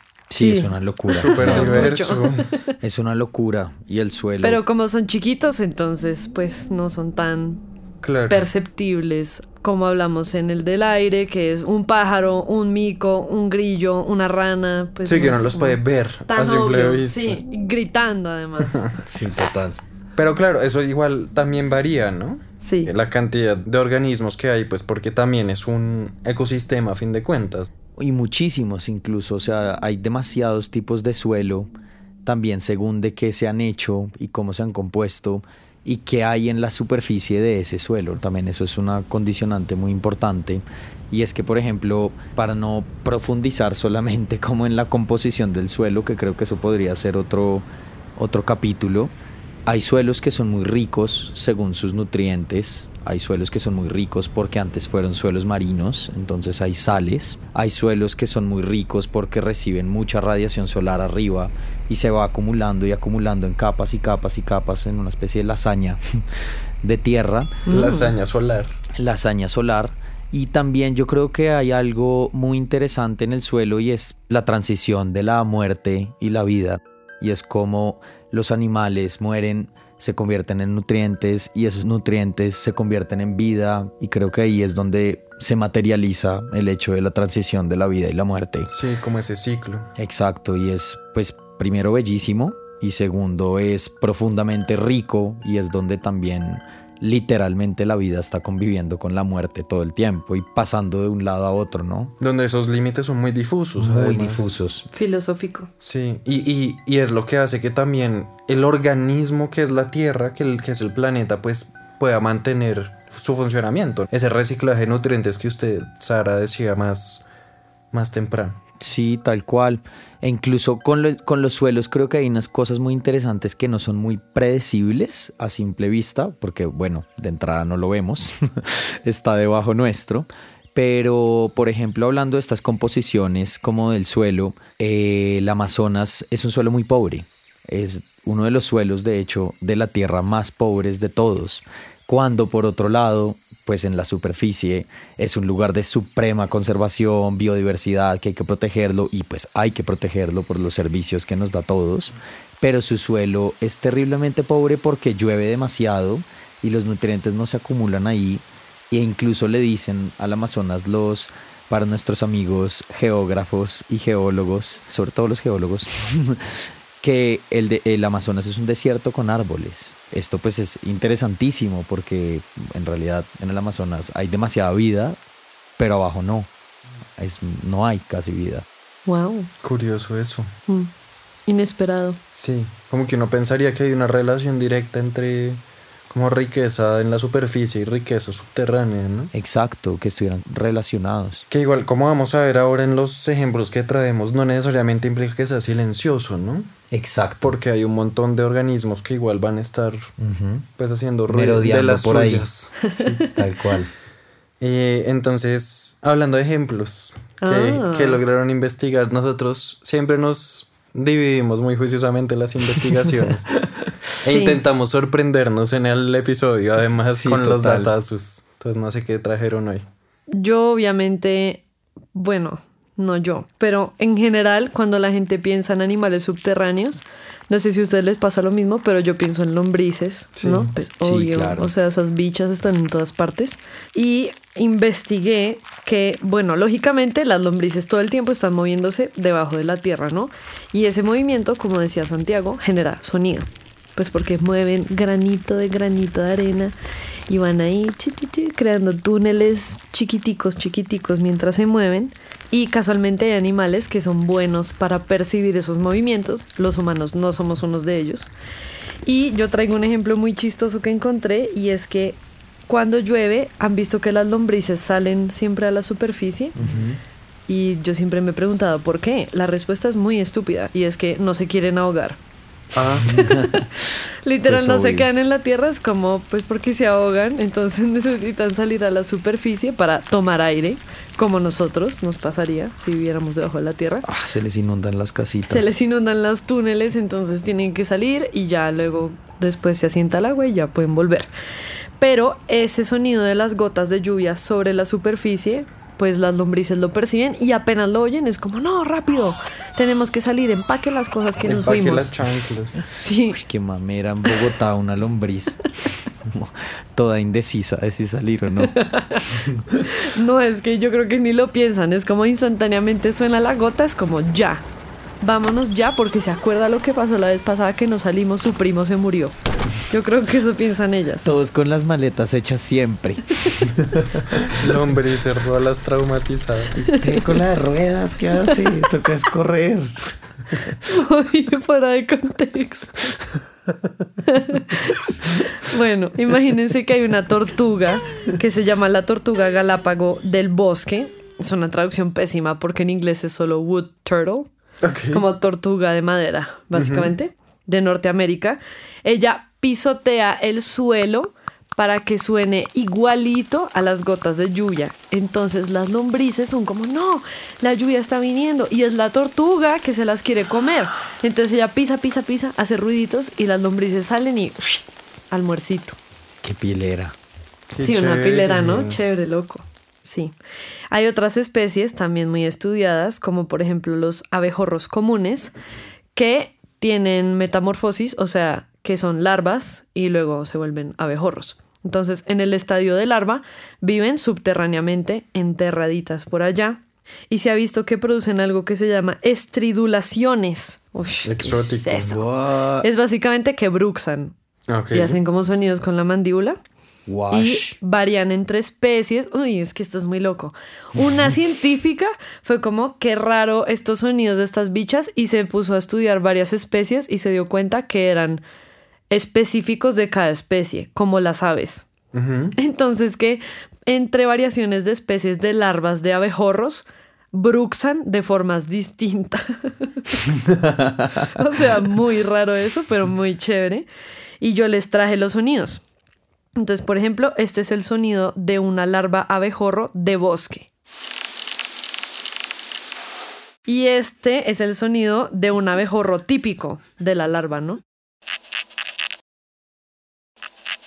Sí, es una locura. Es una locura. Y el suelo. Pero como son chiquitos, entonces pues no son tan perceptibles, como hablamos en el del aire, que es un pájaro, un mico, un grillo, una rana. Pues sí, que no los puede ver a Sí, gritando además. sí, total. Pero claro, eso igual también varía, ¿no? Sí. La cantidad de organismos que hay, pues porque también es un ecosistema a fin de cuentas. Y muchísimos incluso, o sea, hay demasiados tipos de suelo, también según de qué se han hecho y cómo se han compuesto y qué hay en la superficie de ese suelo. También eso es una condicionante muy importante. Y es que, por ejemplo, para no profundizar solamente como en la composición del suelo, que creo que eso podría ser otro, otro capítulo, hay suelos que son muy ricos según sus nutrientes, Hay suelos que son muy ricos porque antes fueron suelos marinos, entonces hay sales. Hay suelos que son muy ricos porque reciben mucha radiación solar arriba y se va acumulando y acumulando en capas y capas y capas en una especie de lasaña de tierra. Lasaña solar. Lasaña solar. Y también yo creo que hay algo muy interesante en el suelo y es la transición de la muerte y la vida. Y es como los animales mueren, se convierten en nutrientes y esos nutrientes se convierten en vida. Y creo que ahí es donde se materializa el hecho de la transición de la vida y la muerte. Sí, como ese ciclo. Exacto, y es pues primero bellísimo y segundo es profundamente rico y es donde también literalmente la vida está conviviendo con la muerte todo el tiempo y pasando de un lado a otro, ¿no? Donde esos límites son muy difusos. Muy además. difusos. Filosófico. Sí, y, y- y es lo que hace que también el organismo que es la Tierra, que, el- que es el planeta, pues pueda mantener su funcionamiento. Ese reciclaje de nutrientes que usted, Sara, decía más, más temprano. Sí, tal cual. E incluso con, lo- con los suelos creo que hay unas cosas muy interesantes que no son muy predecibles a simple vista, porque bueno, de entrada no lo vemos, está debajo nuestro. Pero, por ejemplo, hablando de estas composiciones como del suelo, eh, el Amazonas es un suelo muy pobre. Es uno de los suelos, de hecho, de la tierra más pobres de todos. Cuando, por otro lado, pues en la superficie es un lugar de suprema conservación, biodiversidad, que hay que protegerlo y pues hay que protegerlo por los servicios que nos da a todos. Pero su suelo es terriblemente pobre porque llueve demasiado y los nutrientes no se acumulan ahí e incluso le dicen al Amazonas los para nuestros amigos geógrafos y geólogos, sobre todo los geólogos, que el, de, el Amazonas es un desierto con árboles. Esto pues es interesantísimo porque en realidad en el Amazonas hay demasiada vida, pero abajo no. Es, no hay casi vida. Wow. Curioso eso. Mm. Inesperado. Sí, como que uno pensaría que hay una relación directa entre como riqueza en la superficie y riqueza subterránea, ¿no? Exacto, que estuvieran relacionados. Que igual, como vamos a ver ahora en los ejemplos que traemos, no necesariamente implica que sea silencioso, ¿no? Exacto. Porque hay un montón de organismos que igual van a estar pues haciendo ruido de las por ahí. suyas. Tal cual. Eh, entonces, hablando de ejemplos que, Ah. que lograron investigar, nosotros siempre nos dividimos muy juiciosamente las investigaciones. E intentamos sorprendernos en el episodio, además Sí, con los total. datazos. Entonces no sé qué trajeron hoy. Yo obviamente, bueno, no yo, pero en general cuando la gente piensa en animales subterráneos, no sé si a ustedes les pasa lo mismo, pero yo pienso en lombrices, Sí. ¿no? Pues Sí, obvio, claro. o sea, esas bichas están en todas partes. Y investigué que, bueno, lógicamente las lombrices todo el tiempo están moviéndose debajo de la tierra, ¿no? Y ese movimiento, como decía Santiago, genera sonido. Pues porque mueven granito de granito de arena y van ahí chi, chi, chi, creando túneles chiquiticos, chiquiticos mientras se mueven. Y casualmente hay animales que son buenos para percibir esos movimientos. Los humanos no somos unos de ellos. Y yo traigo un ejemplo muy chistoso que encontré y es que cuando llueve han visto que las lombrices salen siempre a la superficie. Y yo siempre me he preguntado por qué. La respuesta es muy estúpida y es que no se quieren ahogar. Ah, Literal, Pues no se quedan en la tierra, es como, pues porque se ahogan, entonces necesitan salir a la superficie para tomar aire, como nosotros nos pasaría si viviéramos debajo de la tierra. Ah, se les inundan las casitas. Se les inundan los túneles, entonces tienen que salir y ya luego después se asienta el agua y ya pueden volver. Pero ese sonido de las gotas de lluvia sobre la superficie, pues las lombrices lo perciben y apenas lo oyen es como, no, rápido, tenemos que salir, empaque las cosas que nos empaque fuimos. las chanclas. Sí, Uy, qué mamera en Bogotá, una lombriz. Toda indecisa de si salir o no. No, es que yo creo que ni lo piensan, es como instantáneamente suena la gota, es como ya. Vámonos ya porque se acuerda lo que pasó la vez pasada que nos salimos, su primo se murió. Yo creo que eso piensan ellas. Todos con las maletas hechas siempre. El hombre se a las traumatizadas. Usted con las ruedas, ¿qué hace? Toca es correr. Oye, fuera de contexto. bueno, imagínense que hay una tortuga que se llama la tortuga galápago del bosque. Es una traducción pésima porque en inglés es solo wood turtle. Como tortuga de madera, básicamente, de Norteamérica. Ella pisotea el suelo para que suene igualito a las gotas de lluvia. Entonces las lombrices son como, no, la lluvia está viniendo y es la tortuga que se las quiere comer. Entonces ella pisa, pisa, pisa, hace ruiditos y las lombrices salen y almuercito. Qué pilera. Qué sí, una pilera, ¿no? Chévere, loco. Sí. Hay otras especies también muy estudiadas, como por ejemplo los abejorros comunes, que tienen metamorfosis, o sea, que son larvas y luego se vuelven abejorros. Entonces, en el estadio de larva viven subterráneamente, enterraditas por allá, y se ha visto que producen algo que se llama estridulaciones. Ush, ¿qué es Exótico. Es básicamente que bruxan y hacen como sonidos con la mandíbula y varían entre especies. Uy, es que esto es muy loco. Una científica fue como, qué raro estos sonidos de estas bichas y se puso a estudiar varias especies y se dio cuenta que eran específicos de cada especie, como las aves. Entonces que entre variaciones de especies de larvas de abejorros, bruxan de formas distintas. o sea, muy raro eso, pero muy chévere. Y yo les traje los sonidos. Entonces, por ejemplo, este es el sonido de una larva abejorro de bosque. Y este es el sonido de un abejorro típico de la larva, ¿no?